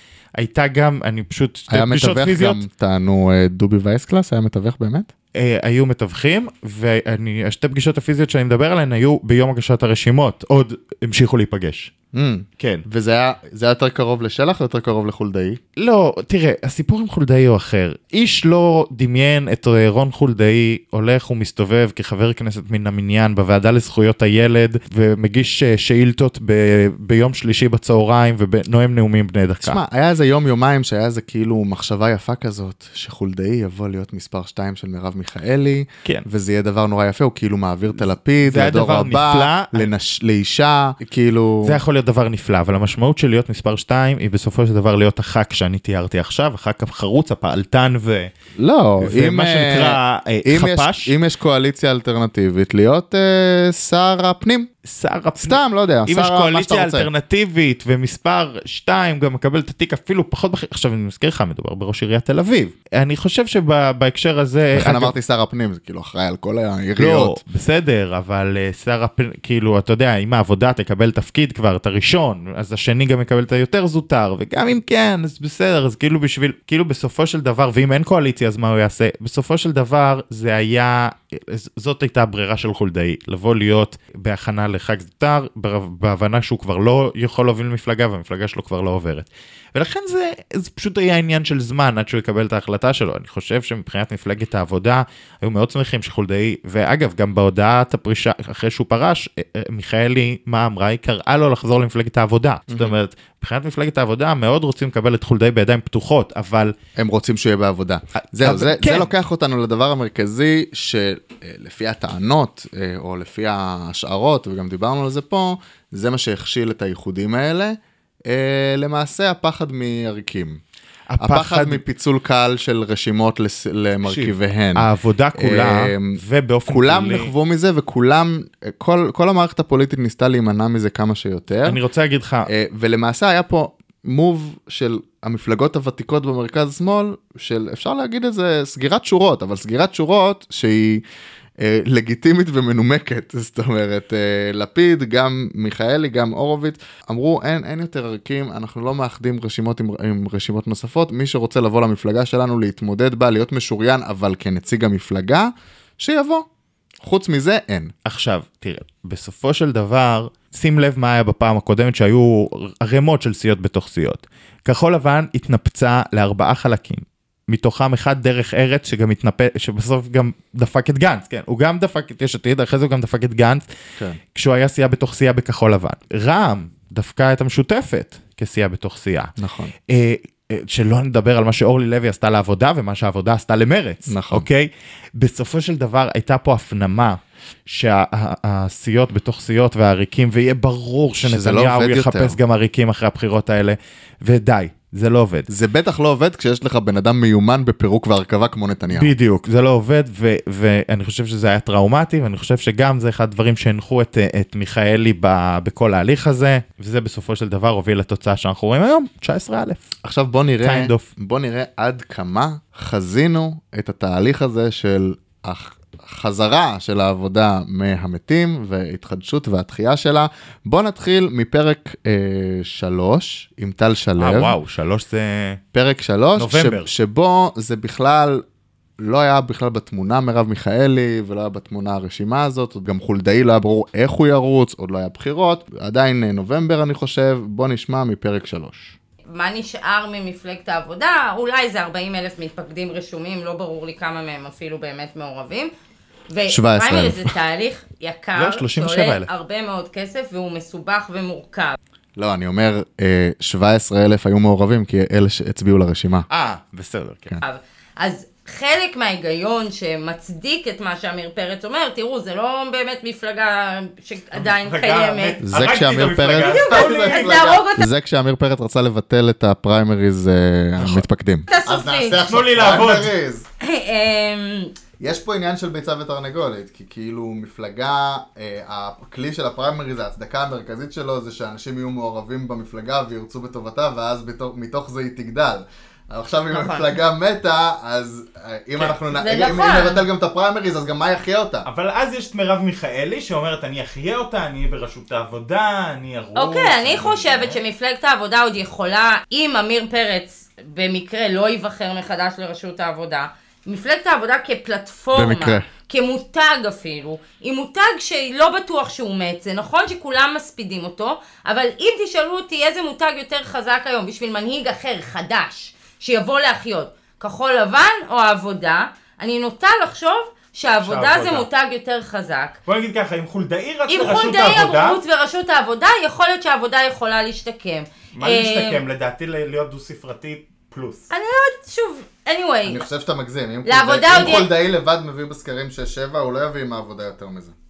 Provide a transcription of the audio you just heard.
הייתה גם, אני פשוט, שתי היה כן, פגישות מתווך פיזיות, גם, טענו אה, דובי וייסקלאס, היה מתווך באמת? אה, היו מתווכים, והשתי פגישות הפיזיות שאני מדבר עליהן היו ביום הגשת הרשימות, עוד המשיכו להיפגש. Mm. כן. וזה היה, זה היה יותר קרוב לשלח או יותר קרוב לחולדאי? לא, תראה, הסיפור עם חולדאי הוא אחר. איש לא דמיין את אה, רון חולדאי הולך ומסתובב כחבר כנסת מן המניין בוועדה לזכויות הילד, ומגיש אה, שאילתות ב- ביום שלישי בצהריים ונואם נאומים בני דקה. תשמע, היה איזה יום יומיים שהיה איזה כאילו מחשבה יפה כזאת, שחולדאי יבוא להיות מספר 2 של מרב מיכאלי, כן. וזה יהיה דבר נורא יפה, הוא כאילו מעביר את הלפיד, זה היה לדור דבר הבא, נפלא. לנש... לאישה, כאילו... זה יכול להיות דבר נפלא, אבל המשמעות של להיות מספר 2 היא בסופו של דבר להיות הח"כ שאני תיארתי עכשיו, הח"כ החרוץ, הפעלתן ו... לא, ומה אה, שנקרא אה, אם חפ"ש. יש, אם יש קואליציה אלטרנטיבית, להיות אה, שר הפנים. שר הפנים. סתם, לא יודע, אם שר יש מה שאתה קואליציה רוצה. אלטרנטיבית ומספר 2 גם מקבל את התיק אפילו פחות בכיר, עכשיו אני מזכיר לך, מדובר בראש עיריית תל אביב. אני חושב שבהקשר הזה... לכן אגב, אמרתי שר הפנים, זה כאילו אחראי על כל לא, העיריות. בסדר, אבל אה, שר הפנים, כאילו, אתה יודע, אם העבודה תקבל תפקיד כבר, את הראשון, אז השני גם יקבל את היותר זוטר, וגם אם כן, אז בסדר, אז כאילו בשביל, כאילו בסופו של דבר, ואם אין קואליציה, אז מה הוא יעשה? בסופו של דבר, זה היה, אה, ז- זאת הייתה הברירה של חולדאי, לבוא להיות בהכנה לחג זוטר, בר- בהבנה שהוא כבר לא יכול להוביל מפלגה, והמפלגה שלו כבר לא עוברת. ולכן זה, זה פשוט היה עניין של זמן עד שהוא יקבל את ההחלטה שלו. אני חושב שמבחינת מפלגת העבודה, היו מאוד שמחים שחולדאי, ואגב, גם בהודעת הפרישה, אחרי שהוא פרש, אה, אה, מיכאלי, מה אמרה? היא קראה לו לחזור למפלגת העבודה. זאת אומרת, מבחינת מפלגת העבודה, מאוד רוצים לקבל את חולדאי בידיים פתוחות, אבל הם רוצים שהוא יהיה בעבודה. זהו, אבל- זה, זה כן. לוקח אותנו לדבר המרכזי, שלפי הטענות, אה, או לפי ההשערות, וגם דיברנו על זה פה, זה מה שהכשיל את האיחודים האלה. אה, למעשה, הפחד מעריקים. הפחד, הפחד מפיצול קהל של רשימות לס... למרכיביהן. העבודה כולה, אמ, ובאופן כולם כללי- נחוו מזה וכולם, אה, כל, כל המערכת הפוליטית ניסתה להימנע מזה כמה שיותר. אני רוצה להגיד לך, אה, ולמעשה היה פה מוב של המפלגות הוותיקות במרכז שמאל, של אפשר להגיד את זה סגירת שורות, אבל סגירת שורות שהיא אה, לגיטימית ומנומקת, זאת אומרת, אה, לפיד, גם מיכאלי, גם הורוביץ, אמרו אין, אין יותר ערכים, אנחנו לא מאחדים רשימות עם, עם רשימות נוספות, מי שרוצה לבוא למפלגה שלנו, להתמודד בה, להיות משוריין, אבל כנציג המפלגה, שיבוא. חוץ מזה אין. עכשיו, תראה, בסופו של דבר, שים לב מה היה בפעם הקודמת שהיו ערימות של סיעות בתוך סיעות. כחול לבן התנפצה לארבעה חלקים. מתוכם אחד דרך ארץ שגם התנפץ, שבסוף גם דפק את גנץ, כן, הוא גם דפק את יש עתיד, אחרי זה הוא גם דפק את גנץ, כן. כשהוא היה סיעה בתוך סיעה בכחול לבן. רע"מ דווקא את המשותפת כסיעה בתוך סיעה. נכון. אה, אה, שלא נדבר על מה שאורלי לוי עשתה לעבודה ומה שהעבודה עשתה למרץ. נכון. אוקיי? בסופו של דבר הייתה פה הפנמה שהסיעות בתוך סיעות והעריקים, ויהיה ברור שזה לא שנתניהו עובד יחפש יותר. גם עריקים אחרי הבחירות האלה, ודי, זה לא עובד. זה בטח לא עובד כשיש לך בן אדם מיומן בפירוק והרכבה כמו נתניהו. בדיוק, זה לא עובד, ו- ואני חושב שזה היה טראומטי, ואני חושב שגם זה אחד הדברים שהנחו את, אה, את מיכאלי ב- בכל ההליך הזה, וזה בסופו של דבר הוביל לתוצאה שאנחנו רואים היום, 19א. עכשיו בוא נראה, Kind of. בוא נראה עד כמה חזינו את התהליך הזה של הח- החזרה של העבודה מהמתים וההתחדשות והתחייה שלה. בוא נתחיל מפרק 3 עם טל שלו. אה, וואו, שלוש זה... פרק 3, נובמבר. ש, שבו זה בכלל, לא היה בכלל בתמונה מרב מיכאלי, ולא היה בתמונה הרשימה הזאת, עוד גם חולדאי לא היה ברור איך הוא ירוץ, עוד לא היה בחירות, עדיין אה, נובמבר אני חושב, בוא נשמע מפרק 3. מה נשאר ממפלגת העבודה? אולי זה 40 אלף מתפקדים רשומים, לא ברור לי כמה מהם אפילו באמת מעורבים. ו- 17,000. פריימריז זה תהליך יקר, לא, 37,000. שעולה הרבה מאוד כסף והוא מסובך ומורכב. לא, אני אומר, אה, אה, 17 אלף היו מעורבים, כי אלה שהצביעו לרשימה. אה, בסדר, כן. אז חלק מההיגיון שמצדיק את מה שעמיר פרץ אומר, תראו, זה לא באמת מפלגה שעדיין קיימת. זה כשעמיר פרץ... אז להרוג אותה זה כשעמיר פרץ רצה לבטל את הפריימריז אה, המתפקדים. הסופית. תנו לי לעבוד. פריימריז. אמ, יש פה עניין של ביצה ותרנגולת, כי כאילו מפלגה, אה, הכלי של הפריימריז, ההצדקה המרכזית שלו זה שאנשים יהיו מעורבים במפלגה וירצו בטובתה, ואז בתוך, מתוך זה היא תגדל. אבל עכשיו אם נכון. המפלגה מתה, אז אה, אם אנחנו נ... זה אם, אם נכון. נבטל גם את הפריימריז, אז גם מה יחיה אותה? אבל אז יש את מרב מיכאלי שאומרת, אני אחיה אותה, אני אהיה בראשות העבודה, אני ארוץ. אוקיי, אני חושבת שמפלגת העבודה עוד יכולה, אם עמיר פרץ במקרה לא ייבחר מחדש לראשות העבודה, מפלגת העבודה כפלטפורמה, במקרה. כמותג אפילו, היא מותג שלא בטוח שהוא מת, זה נכון שכולם מספידים אותו, אבל אם תשאלו אותי איזה מותג יותר חזק היום בשביל מנהיג אחר, חדש, שיבוא להחיות, כחול לבן או העבודה, אני נוטה לחשוב שהעבודה זה שהעבודה. מותג יותר חזק. בוא נגיד ככה, אם חולדאי רץ אם לראשות חולדאי העבודה, הבריאות וראשות העבודה, יכול להיות שהעבודה יכולה להשתקם. מה אה, להשתקם? לדעתי ל- להיות דו-ספרתי פלוס. אני לא יודעת, שוב, anyway, חושב שאתה מגזים. אם לעבודה חולדאי- אם עוד יהיה- לבד מביא בסקרים 6-7, הוא לא יביא עם העבודה יותר מזה.